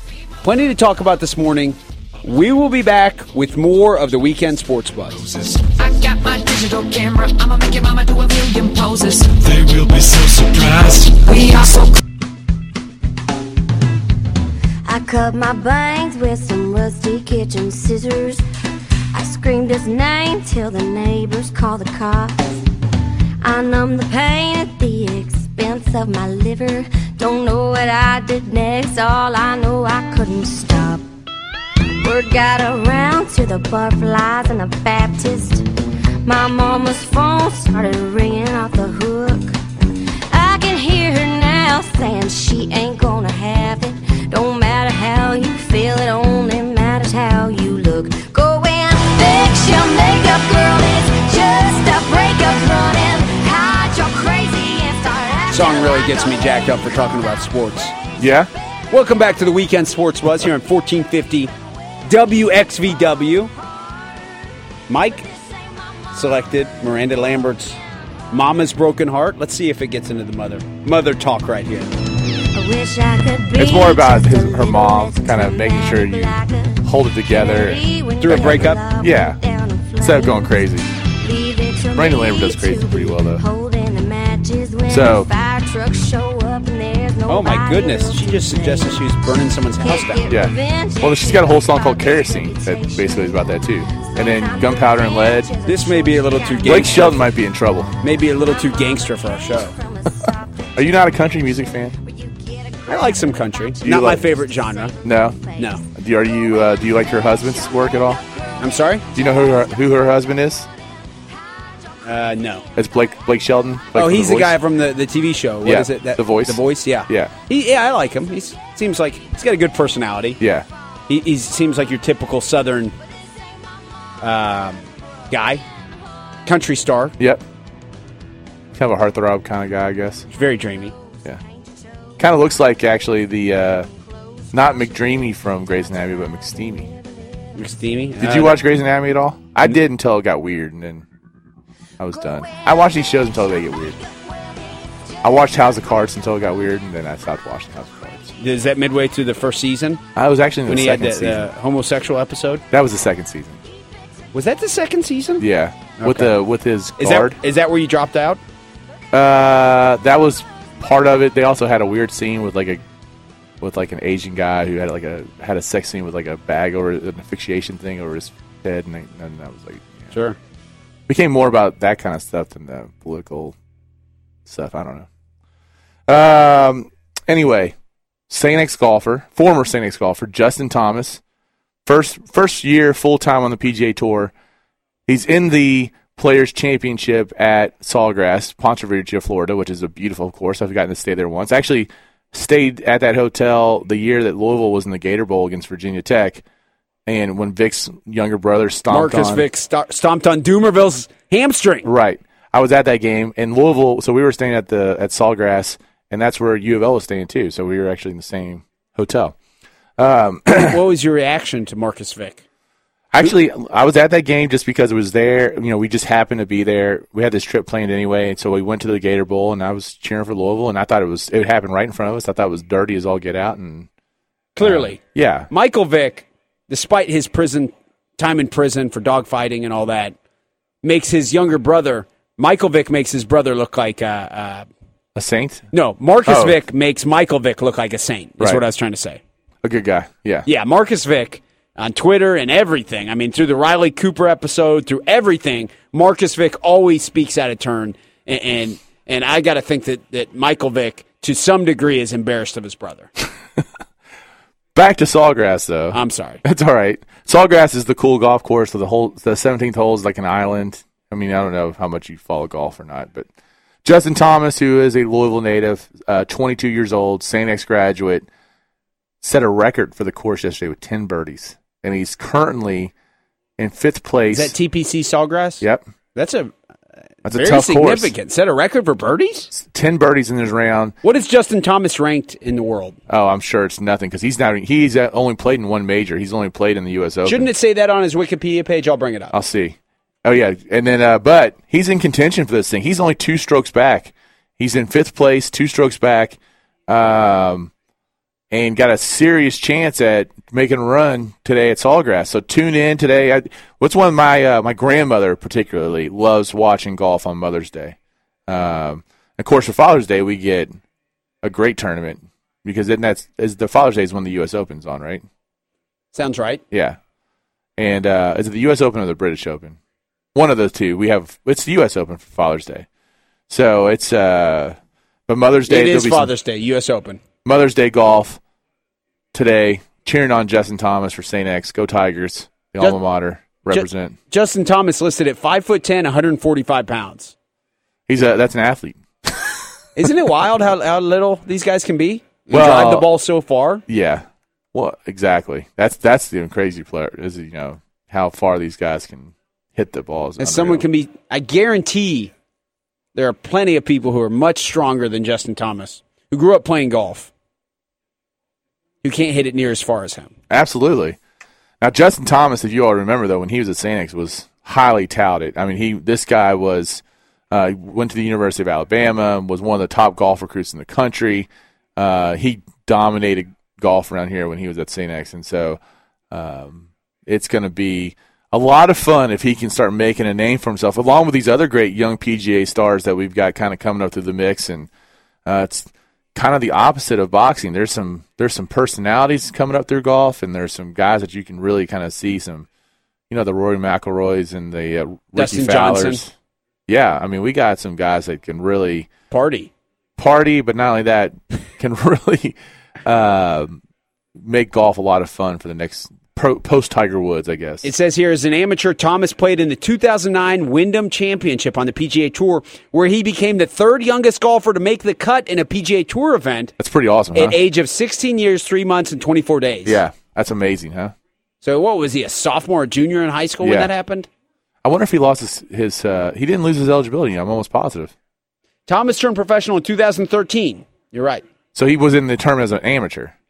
Plenty to talk about this morning. We will be back with more of the Weekend Sports Buzz. I got my digital camera. I'ma make your mama do a million poses. They will be so surprised. We are so I cut my bangs with some rusty kitchen scissors. I screamed his name till the neighbors called the cops. I numbed the pain at the expense of my liver. Don't know what I did next, all I know I couldn't stop. Word got around to the butterflies and the Baptist. My mama's phone started ringing off the hook. I can hear her now saying she ain't gonna have it. Don't matter how you feel, it only matters how you look. Go and fix your makeup, girl. It's just a breakup running. Hide your crazy and start acting Song really like gets a me jacked up for talking about sports. Yeah, Welcome back to the Weekend Sports Buzz here on 1450 WXVW. Mike selected Miranda Lambert's Mama's Broken Heart. Let's see if it gets into the mother mother talk right here. I wish I could be It's more about just a his- her little mom less kind of making sure you hold it together. Through a breakup? Yeah. Instead of going crazy. Brandon Brandon Lambert does crazy pretty well, though. So- So. Oh Oh my goodness, she just suggested she was burning someone's house down. Yeah. Well, she's got a whole song called Kerosene that basically is about that, too. And then Gunpowder and Lead. This may be a little too Blake gangster. Sheldon might be in trouble. Maybe a little too gangster for our show. Are you not a country music fan? I like some country. you Not like- my favorite genre. No. No. Do are you uh, do you like her husband's work at all? I'm sorry? Do you know who her, who her husband is? Uh, no. It's Blake Blake Sheldon. Blake oh, from he's the, Voice? guy from the, the TV show. What is Yeah, it? That, The Voice. The Voice. Yeah. Yeah. He, yeah, I like him. He seems like he's got a good personality. Yeah. He, he seems like your typical Southern um, guy, country star. Yep. Kind of a heartthrob kind of guy, I guess. Very dreamy. Yeah. Kind of looks like actually the uh, not McDreamy from Grey's Anatomy, but McSteamy. McSteamy. Did Uh, you watch Grey's Anatomy at all? I did until it got weird, and then I was done. I watch these shows until they get weird. I watched House of Cards until it got weird, and then I stopped watching House of Cards. Is that midway through the first season I was actually in the when he had second that season. uh, homosexual episode? that was the second season. Was that the second season? Yeah, with Okay. the with his Is guard. that is that where you dropped out? uh, that was part of it. They also had a weird scene with like a with like an Asian guy who had like a had a sex scene with like a bag over an asphyxiation thing over his head, and, I- and that was like yeah. Sure. became more about that kind of stuff than the political stuff. I don't know. Um. Anyway, Saint X golfer, former Saint X golfer Justin Thomas, first first year full time on the PGA Tour. He's in the Players Championship at Sawgrass, Ponte Vedra, Florida, which is a beautiful course. I've gotten to stay there once. I actually stayed at that hotel the year that Louisville was in the Gator Bowl against Virginia Tech, and when Vic's younger brother stomped Marcus on Vick sto- stomped on Doomerville's hamstring. Right. I was at that game in Louisville, so we were staying at the at Sawgrass, and that's where U of L was staying too. So we were actually in the same hotel. what was your reaction to Marcus Vick? Uh, Actually, I was at that game just because it was there. You know, we just happened to be there. We had this trip planned anyway, and so we went to the Gator Bowl, and I was cheering for Louisville, and I thought it was it happened right in front of us. I thought it was dirty as all get out, and Clearly, yeah, Michael Vick, despite his prison time in prison for dogfighting and all that, makes his younger brother Michael Vick makes his brother look like a, uh A saint? no Marcus Oh. Vick makes Michael Vick look like a saint. Is Right. what I was trying to say. A good guy. Yeah. Yeah, Marcus Vick on Twitter and everything. I mean, through the Riley Cooper episode, through everything, Marcus Vick always speaks out of turn, and and, and I got to think that that Michael Vick to some degree is embarrassed of his brother. Back to Sawgrass though. I'm sorry. That's all right. Sawgrass is the cool golf course. So the whole the 17th hole is like an island. I mean, I don't know how much you follow golf or not, but Justin Thomas, who is a Louisville native, uh, 22 years old, St. X graduate, set a record for the course yesterday with 10 birdies, and he's currently in fifth place. Is that TPC Sawgrass? yep, That's a that's very a tough significant. course. Set a record for birdies. 10 birdies in this round. What is Justin Thomas ranked in the world? Oh, I'm sure it's nothing because he's not. He's uh, only played in one major. He's only played in the U.S. Open. Shouldn't it say that on his Wikipedia page? I'll bring it up. I'll see. Oh yeah, and then uh, but he's in contention for this thing. He's only two strokes back. He's in fifth place, two strokes back, um, and got a serious chance at making a run today at Sawgrass. So tune in today. I, what's one of my uh, my grandmother particularly loves watching golf on Mother's Day. Um, of course, for Father's Day we get a great tournament because then that's is the Father's Day is when the U.S. Open's on, right? Sounds right. Yeah. And uh, is it the U.S. Open or the British Open? One of the two. We have it's the U.S. Open for Father's Day, so it's uh, but Mother's Day it there'll is be some Father's Day, U.S. Open. Mother's Day golf today. Cheering on Justin Thomas for St. X. Go Tigers! The Ju- alma mater represent. Ju- Justin Thomas listed at five foot ten, 145 pounds. He's a that's an athlete. Isn't it wild how, how little these guys can be? You Well- drive the ball so far. Yeah. Well, exactly. That's that's the crazy player is you know how far these guys can hit the balls. And someone can be, I guarantee there are plenty of people who are much stronger than Justin Thomas, who grew up playing golf, who can't hit it near as far as him. Absolutely. Now Justin Thomas, if you all remember though, when he was at Sanex, was highly touted. I mean, he this guy was uh, went to the University of Alabama, was one of the top golf recruits in the country. Uh, he dominated golf around here when he was at Sanex, and so um, it's going to be a lot of fun if he can start making a name for himself, along with these other great young PGA stars that we've got kind of coming up through the mix. And uh, it's kind of the opposite of boxing. There's some there's some personalities coming up through golf, and there's some guys that you can really kind of see some, you know, the Rory McIlroys and the uh, Ricky Dustin Fowlers. Johnson. Yeah, I mean, we got some guys that can really Party. party, but not only that, can really uh, make golf a lot of fun for the next pro, post Tiger Woods, I guess. It says here as an amateur, Thomas played in the 2009 Wyndham Championship on the PGA Tour, where he became the third youngest golfer to make the cut in a PGA Tour event that's pretty awesome, huh? at age of 16 years, three months, and 24 days. Yeah, that's amazing, huh? So what was he, a sophomore or junior in high school when Yeah. that happened? I wonder if he lost his, his uh, he didn't lose his eligibility. I'm almost positive. Thomas turned professional in 2013. You're right. So he was in the tournament as an amateur.